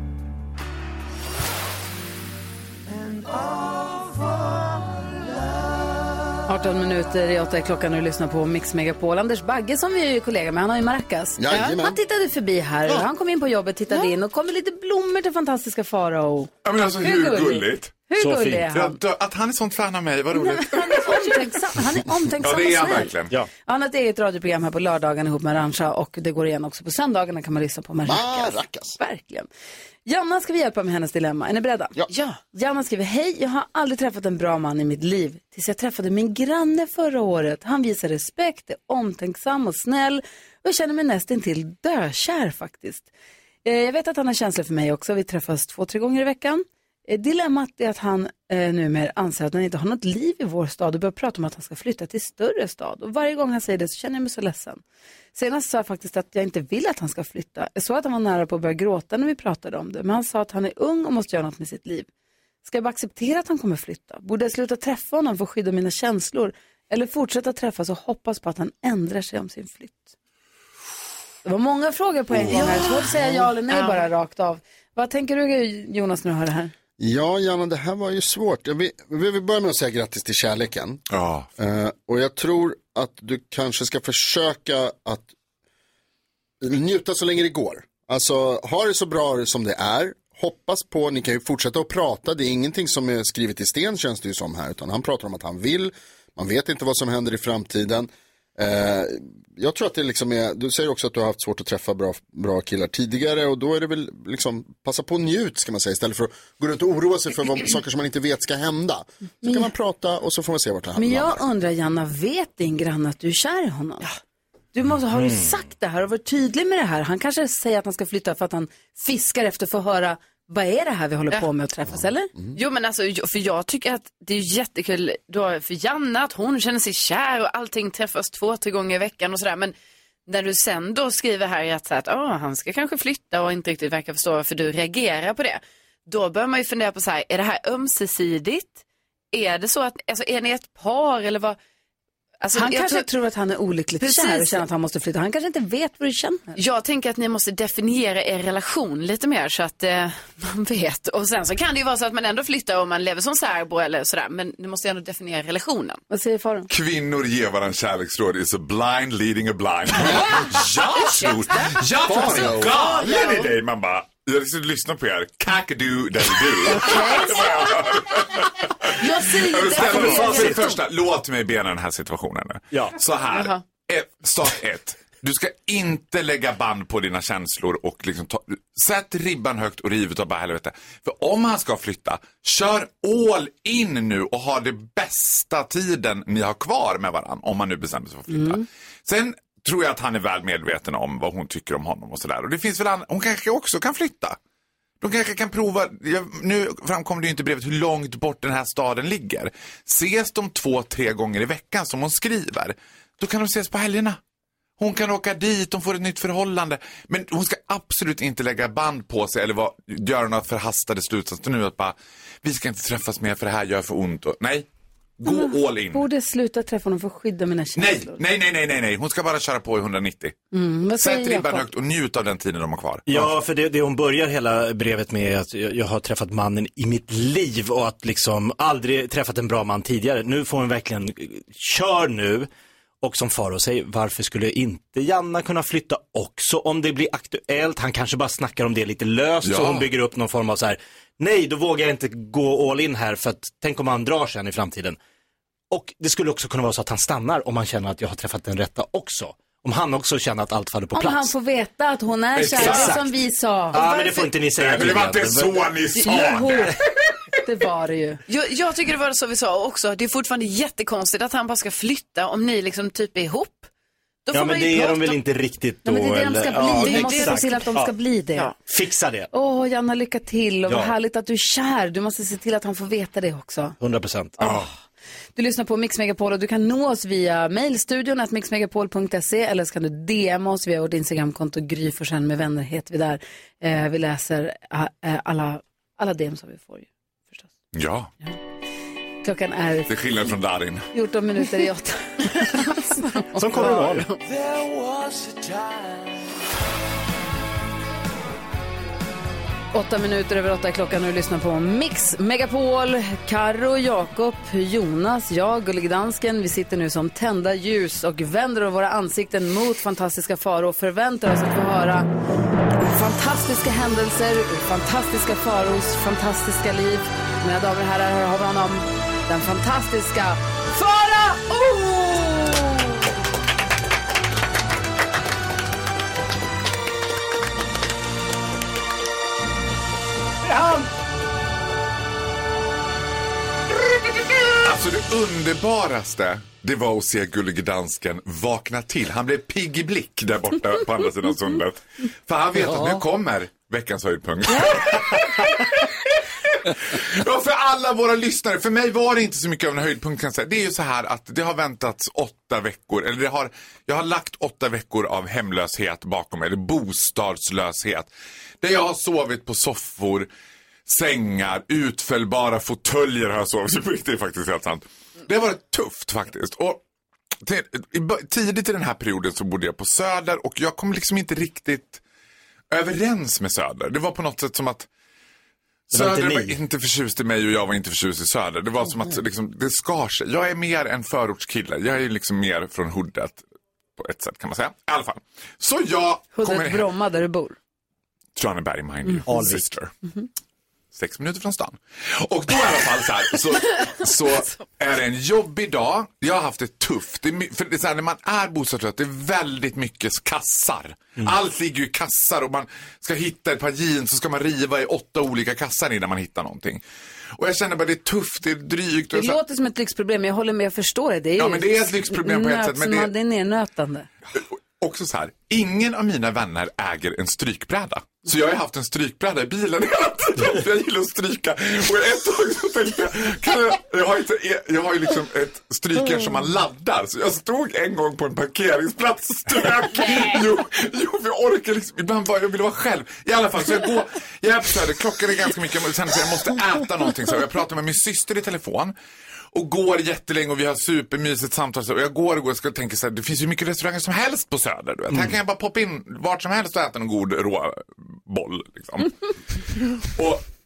And all for love. 18 minuter i 8 är klockan och du lyssnar på Mix Megapol. Anders Bagge som vi är ju kollega med, han har ju Maracas. Jajamän. Han tittade förbi här, Ja. han kom in på jobbet, tittade in och kom med lite blommor till fantastiska Farao. Ja, men alltså, hur gulligt? Hur Så gullig är fint. han? Jag dör- Att han är sånt fan av mig, vad roligt. Omtänksam, han är Ja, omtänksam det är och han snäll. verkligen. Ja. Han har ett eget radioprogram här på lördagen ihop med Arantxa och det går igen också på söndagarna kan man lyssna på Maracas. Verkligen. Janna ska vi hjälpa med hennes dilemma. Är ni beredda? Ja. Janna skriver, hej, jag har aldrig träffat en bra man i mitt liv tills jag träffade min granne förra året. Han visar respekt, är omtänksam och snäll och jag känner mig nästintill dökär faktiskt. Eh, jag vet att han har känslor för mig också, vi träffas två, tre gånger i veckan. Eh, dilemmat är att han eh, numera anser att han inte har något liv i vår stad och börjar prata om att han ska flytta till större stad. Och varje gång han säger det så känner jag mig så ledsen. Senast sa jag faktiskt att jag inte vill att han ska flytta. Jag såg att han var nära på att börja gråta när vi pratade om det, men han sa att han är ung och måste göra något med sitt liv. Ska jag bara acceptera att han kommer flytta? Borde jag sluta träffa honom för att skydda mina känslor? Eller fortsätta träffas och hoppas på att han ändrar sig om sin flytt? Det var många frågor på en gång här. Svårt att säga ja eller nej Ja. bara rakt av. Vad tänker du Jonas när du hör det här? Ja, Janne, det här var ju svårt. Jag vill, vi vill börja med att säga grattis till kärleken. Eh, Ja. och jag tror att du kanske ska försöka att njuta så länge det går. Alltså, ha det så bra som det är. Hoppas på, ni kan ju fortsätta att prata, det är ingenting som är skrivet i sten känns det ju som här, utan han pratar om att han vill, man vet inte vad som händer i framtiden. Eh, jag tror att det liksom är, du säger också att du har haft svårt att träffa bra, bra killar tidigare och då är det väl liksom, passa på och njut ska man säga istället för att gå runt och oroa sig för vad, saker som man inte vet ska hända. Så kan man prata och så får man se vart det Men hamnar. jag undrar Janna, vet din granne att du är kär i honom? Du måste, har du Mm. sagt det här och varit tydlig med det här? Han kanske säger att han ska flytta för att han fiskar efter att få höra vad är det här vi håller på med att träffas eller? Jo men alltså, jag- för jag tycker att det är jättekul då för Janne att hon känner sig kär och allting träffas två, tre gånger i veckan och sådär. Men när du sen då skriver här i att, så här, att "Ah, han ska kanske flytta och inte riktigt verkar förstå varför du reagerar på det. Då bör man ju fundera på så här, är det här ömsesidigt? Är det så att, alltså är ni ett par eller vad? Alltså, han jag kanske tror att han är olyckligt Precis. kär och känner att han måste flytta. Han kanske inte vet vad du känner. Jag tänker att ni måste definiera er relation lite mer så att eh, man vet. Och sen så kan det ju vara så att man ändå flyttar om man lever som särbo eller sådär. Men ni måste ju ändå definiera relationen. Vad säger Farao? Kvinnor ger varandra kärleksråd. It's a blind leading a blind. jag tror, jag tror det är galen i dig. Man bara, jag ska lyssna på er. Kakadu dadadu. Jag säger Jag vill ställa en fråga för det definiera första. Låt mig bena den här situationen nu. Så här, Jaha. Ett- sak ett. Du ska inte lägga band på dina känslor och liksom ta, sätt ribban högt och riv utav bara helvete. För om han ska flytta, kör all in nu och ha det bästa tiden ni har kvar med varandra. Om man nu bestämmer sig för att flytta. Mm. Sen tror jag att han är väl medveten om vad hon tycker om honom och sådär. Och det finns väl an- hon kanske också kan flytta. De kanske kan prova, jag, nu framkommer det ju inte i brevet hur långt bort den här staden ligger. Ses de två, tre gånger i veckan som hon skriver, då kan de ses på helgerna. Hon kan åka dit, de får ett nytt förhållande. Men hon ska absolut inte lägga band på sig eller vad, göra några förhastade slutsatser nu att bara, vi ska inte träffas mer för det här gör för ont. Och, nej, gå all in. Borde sluta träffa honom för att skydda mina Nej, känslor. nej, nej, nej, nej, nej. hon ska bara köra på i 190. Mm, vad Sätt säger ribban Jakob? högt och njut av den tiden de har kvar. Ja, för det, det hon börjar hela brevet med är att jag, jag har träffat mannen i mitt liv och att liksom aldrig träffat en bra man tidigare. Nu får hon verkligen, eh, kör nu. Och som Faro säger, varför skulle inte Janna kunna flytta också om det blir aktuellt? Han kanske bara snackar om det lite löst så Ja. hon bygger upp någon form av så här, nej då vågar jag inte gå all in här för att tänk om han drar sen i framtiden. Och det skulle också kunna vara så att han stannar om han känner att jag har träffat den rätta också. Om han också känner att allt faller på Om plats. han får veta att hon är kär, Exakt. det är som vi sa. Ja, men det får inte ni säga. Nej, men det var tydligen. inte så ni sa Jo, det. det var det ju. Jag, jag tycker det var så vi sa också. Det är fortfarande jättekonstigt att han bara ska flytta om ni liksom typ är ihop. Då Ja får men man ju det är prata de väl inte riktigt då? Ja, men det är det de eller? ska bli. Vi måste se exakt. till att de ska bli det. Fixa det, Åh, Janna, lycka till och vad Ja. härligt att du är kär. Du måste se till att han får veta det också. 100 procent. Du lyssnar på Mix Megapol och du kan nå oss via mejlstudion att mixmegapol.se eller så kan du DM oss via vårt Instagramkonto Gry Forssell med vänner heter vi där. Eh, vi läser eh, eh, alla, alla DM som vi får. ju. Ja, Klockan är det är skillnad från Darin. 14 minuter i 8. Som kommer det vara. There was a time 8 minuter över 8 klockan och du lyssnar på Mix Megapol. Karo, Jakob, Jonas, jag, Gullig Dansken. Vi sitter nu som tända ljus och vänder våra ansikten mot fantastiska faror och förväntar oss att få höra fantastiska händelser, fantastiska faros, fantastiska liv. Mina damer och herrar, här har vi honom. Den fantastiska Farao! Alltså det underbaraste, det var att se Gullige Dansken vakna till. Han blev pigg i blick där borta på andra sidan sundet. För han vet att nu kommer veckans höjdpunkt. Ja, för alla våra lyssnare, för mig var det inte så mycket av en höjdpunkt kan jag säga. Det är ju så här att det har väntats åtta veckor, eller det har, jag har lagt åtta veckor av hemlöshet bakom mig, eller bostadslöshet. Där jag har sovit på soffor, sängar, utfällbara fåtöljer har jag sovit på. Det är faktiskt helt sant. Det har varit tufft faktiskt. Och till, i, bör- tidigt i den här perioden så bodde jag på Söder och jag kom liksom inte riktigt överens med Söder. Det var på något sätt som att Det var inte Söder var ni. Mm. inte förtjust i mig och jag var inte förtjust i Söder. Det var som att liksom, det skar sig. Jag är mer en förortskille. Jag är ju liksom mer från hoodet på ett sätt kan man säga. I alla fall. Så jag kommer Hudet hem. Bromma där du bor. Traneberg, mind you. Mm. Alvik. Sister. Sex minuter från stan. Och då i alla fall så, här, så, så är det en jobbig dag. Jag har haft det tufft. Det är, my- för det är så här, när man är bostadslös, det är väldigt mycket kassar. Allt ligger ju i kassar och man ska hitta ett par jeans så ska man riva i åtta olika kassar innan man hittar någonting. Och jag känner bara det är tufft, det är drygt. Det Och så här, låter som ett lyxproblem, men jag håller med, jag förstår det. det är Ja, ju men det är ett lyxproblem på ett nöt sätt, men som det- man- det är nernötande. också så här, ingen av mina vänner äger en strykbräda. Så jag har ju haft en strykbräda i bilen hela tiden. för Jag gillar att stryka. Och ett tag så tänkte jag, kan jag, jag, har, inte, jag har ju liksom ett strykjärn som man laddar. Så jag stod en gång på en parkeringsplats och strök. Jo, jo, för jag orkar liksom, ibland bara, jag vill vara själv. I alla fall, så jag går, jag är på Söder, klockan är ganska mycket, men sen så jag måste äta någonting. Så här. jag pratar med min syster i telefon. Och går jättelänge och vi har supermysigt samtal. Så- Och jag går och går och ska tänka så här, det finns ju mycket restauranger som helst på Söder. Du vet. Här kan jag bara poppa in vart som helst och äta en god råboll. Liksom. och